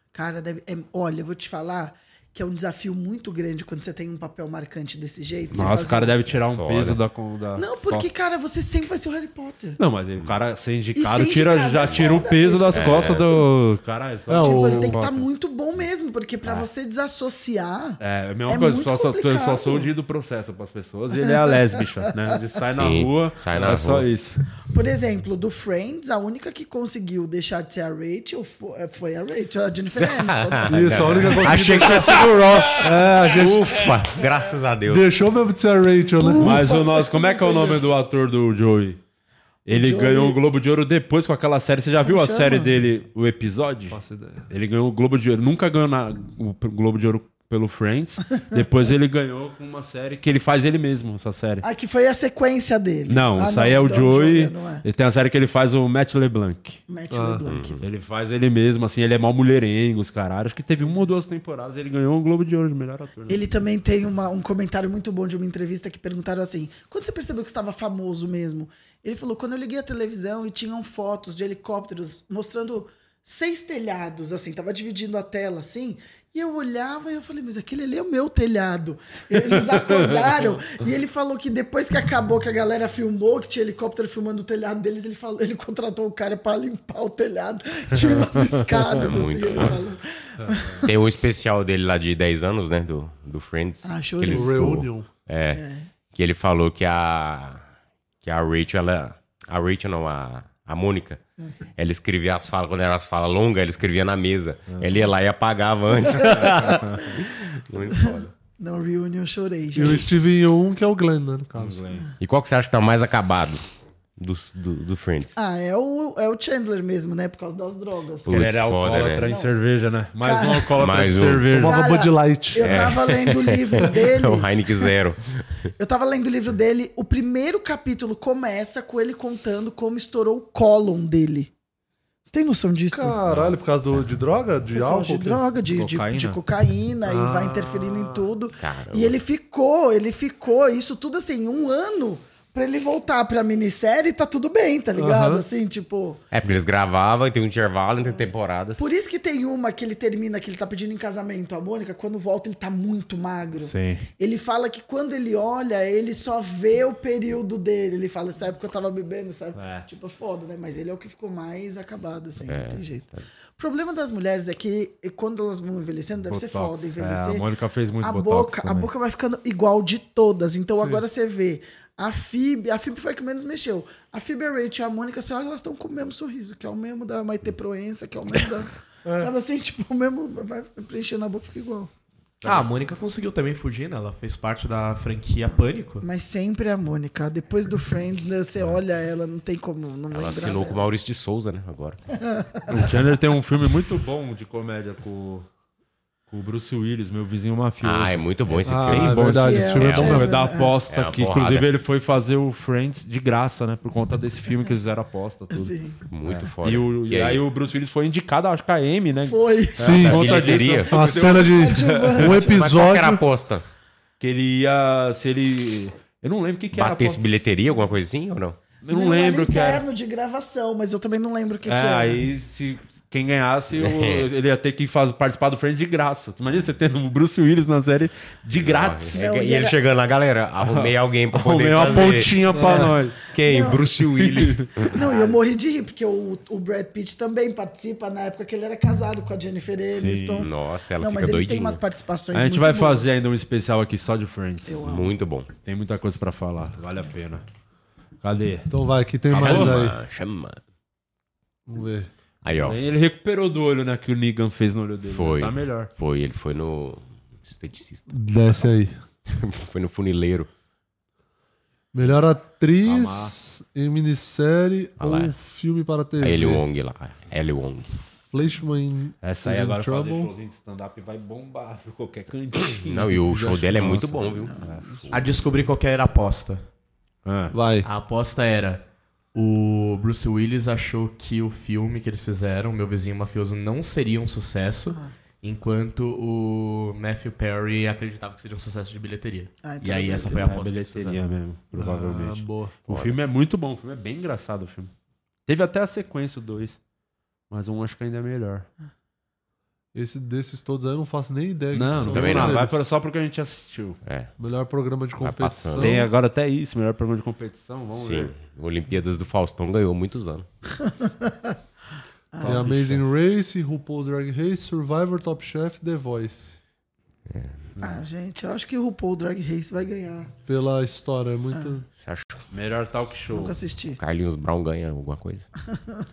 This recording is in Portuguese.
Cara, deve- é- olha, eu vou te falar que é um desafio muito grande quando você tem um papel marcante desse jeito. você Nossa, fazer- o cara deve tirar um Foda. peso da, con- da. Não, porque, costas. cara, você sempre vai ser o Harry Potter. Não, mas o cara ser indicado, E ser tira, indicado já é tira o foda, peso isso das que eu costas do. Caralho, é só- tipo, ele tem que estar muito bom mesmo, porque pra você desassociar. É, a mesma É coisa, muito só, só, eu só complicado. sou o dia do processo pras pessoas e ele é a lésbicha, né? Ele sai na Sim, rua, sai sai na é só rua. isso. Por exemplo, do Friends, a única que conseguiu deixar de ser a Rachel fo- eh, foi a Rachel, a Jennifer Aniston. Isso, a única coisa Achei que tinha sido o Ross. É, a gente- Ufa, graças a Deus. Deixou mesmo de ser a Rachel, né? Mas o nosso, como é que é o nome do ator do Joey? Ele Joey- ganhou o Globo de Ouro depois com aquela série. Você já viu Como a chama? série dele, o episódio? Faço ideia. Ele ganhou o Globo de Ouro. Nunca ganhou na- o Globo de Ouro pelo Friends. Depois ele ganhou com uma série que ele faz ele mesmo, essa série. Ah, que foi a sequência dele. Não, Ah, isso aí é o não, Joey. não é. Ele tem a série que ele faz o Matt LeBlanc. Matt Ah. LeBlanc. Uhum. Ele faz ele mesmo, assim, ele é mal mulherengo, os caralho. Acho que teve uma ou duas temporadas, ele ganhou o Globo de Ouro de melhor ator. né? Ele também tem uma- um comentário muito bom de uma entrevista que perguntaram assim: quando você percebeu que estava famoso mesmo? Ele falou: quando eu liguei a televisão e tinham fotos de helicópteros mostrando seis telhados, assim, tava dividindo a tela assim. E eu olhava e eu falei, mas aquele ali é o meu telhado. Eles acordaram e ele falou que depois que acabou, que a galera filmou, que tinha helicóptero filmando o telhado deles, ele falou, ele contratou o cara para limpar o telhado. Tinha umas escadas, assim, Muito ele bom. falou. Tem o especial dele lá de 10 anos, né? Do, do Friends. Ah, Que chorei. eles- O Reunion. o- é, É. Que ele falou que a. Que a Rachel, ela. A Rachel não, a, a Mônica. Hum. Ela escrevia as falas, quando era as falas longas, ela escrevia na mesa. Uhum. Ele ia lá e apagava antes. Muito foda. Não, reunion, chorei. E o gente. Steven Yeun, que é o Glenn, né, no caso. E qual que você acha que tá mais acabado dos- do, do, Friends? Ah, é o, é o Chandler mesmo, né? Por causa das drogas. Putz, Ele era foda, alcoólatra né? em cerveja, né? Mais Cara- um alcoólatra Mais de um. cerveja. Tomava Cara, Bud Light. eu tava lendo o livro dele. o Heineken Zero. Eu tava lendo o livro dele, o primeiro capítulo começa com ele contando como estourou o cólon dele. Você tem noção disso? Caralho, por causa do- de droga? De Por causa álcool? de que- droga, de de- de cocaína, e vai interferindo em tudo. E ele ficou, ele ficou, isso tudo assim, um ano pra ele voltar pra minissérie e tá tudo bem, tá ligado? Aham. Assim, tipo. É, porque eles gravavam e tem um intervalo entre temporadas. Por isso que tem uma que ele termina, que ele tá pedindo em casamento a Mônica, quando volta ele tá muito magro. Sim. Ele fala que quando ele olha, ele só vê o período dele. Ele fala, essa época eu tava bebendo, sabe? Tipo, é foda, né? Mas ele é o que ficou mais acabado, assim, É, não tem jeito. O problema das mulheres é que quando elas vão envelhecendo, deve ser Botox. foda envelhecer. É, a Mônica fez muito a botox boca, A também. boca vai ficando igual de todas. Então agora você vê a Phoebe, a Phoebe foi a que menos mexeu. A Phoebe a Rachel e a Mônica, você olha, elas estão com o mesmo sorriso, que é o mesmo da Maite Proença, que é o mesmo da... Sabe assim, tipo, o mesmo vai preenchendo a boca, fica igual. Ah, a Mônica conseguiu também fugir, né? Ela fez parte da franquia Pânico. Mas sempre a Mônica. Depois do Friends, né, você olha ela, não tem como não Ela lembrar. assinou com o Maurício de Souza, né? Agora. O Chandler tem um filme muito bom de comédia com, com o Bruce Willis, meu vizinho mafioso. Ah, é muito bom esse Ah, filme. é verdade, esse filme é bom um- mesmo. da aposta É uma que, porrada. inclusive, ele foi fazer o Friends de graça, né? Por conta desse filme que eles fizeram aposta. Tudo. Sim. Muito É. foda. E, o- E e aí? aí? o Bruce Willis foi indicado, acho que a M, né? Foi. É, Sim. por conta Bilheteria. disso. Uma Deu- cena de- um Mas qual que episódio- era a aposta? Que ele ia. Se ele. Eu não lembro o que, que era. a Bater esse aposta. bilheteria, alguma coisa assim ou não? é Eu não lembro o que era. interno de gravação, mas eu também não lembro o que, é, que era. aí se Quem ganhasse, o- ele ia ter que faz- participar do Friends de graça. Imagina você tendo o Bruce Willis na série de grátis. É, e ele chegando lá, galera, arrumei alguém pra poder Arrumei uma fazer. pontinha pra É. nós. Quem? Não. Bruce Willis. Não, e eu morri de rir, porque o, o Brad Pitt também participa na época que ele era casado com a Jennifer Aniston. Nossa, ela Não, fica mas eles doidinha. têm umas participações A gente muito vai boas. fazer ainda um especial aqui só de Friends. Eu Muito bom. Tem muita coisa pra falar, vale a pena. Cadê? Então vai, que tem mais aí. Chama. Vamos ver. Aí, ó. Ele recuperou do olho, né? Que o Negan fez no olho dele. Foi. Tá melhor. Foi, ele foi no esteticista. Desce aí. foi no funileiro. Melhor atriz em minissérie Ah lá. ou filme para TV. A Ellie Wong lá. Ellie Wong. Fleshman Essa is aí in agora fazer Trouble. showzinho de stand-up vai bombar por qualquer cantinho. Não, e o show dela é muito bom, viu? Ah, A descobrir qual que era a aposta. é, Ah. Vai. A aposta era: o Bruce Willis achou que o filme que eles fizeram, Meu Vizinho Mafioso, não seria um sucesso, enquanto o Matthew Perry acreditava que seria um sucesso de bilheteria. Ah, e então aí é essa foi a bilheteria. aposta. É que eles bilheteria fizeram. mesmo, provavelmente. Ah, boa. O Olha. filme é muito bom, o filme é bem engraçado o filme. Teve até a sequência o 2, mas um acho que ainda é melhor. é Esse desses todos aí eu não faço nem ideia. Não, que são também nenhum não. Vai deles. pra- só porque a gente assistiu. É. Melhor programa de Vai competição. passando. Tem agora até isso, melhor programa de competição, vamos Sim. ver. Olimpíadas do Faustão ganhou muitos anos. Tem Ah, Amazing Race, RuPaul's Drag Race, Survivor, Top Chef, The Voice. Ah, gente, eu acho que o RuPaul Drag Race vai ganhar. Pela história, é muito. Ah. Você achou? Melhor talk show. Nunca assisti. Carlinhos Brown ganha alguma coisa.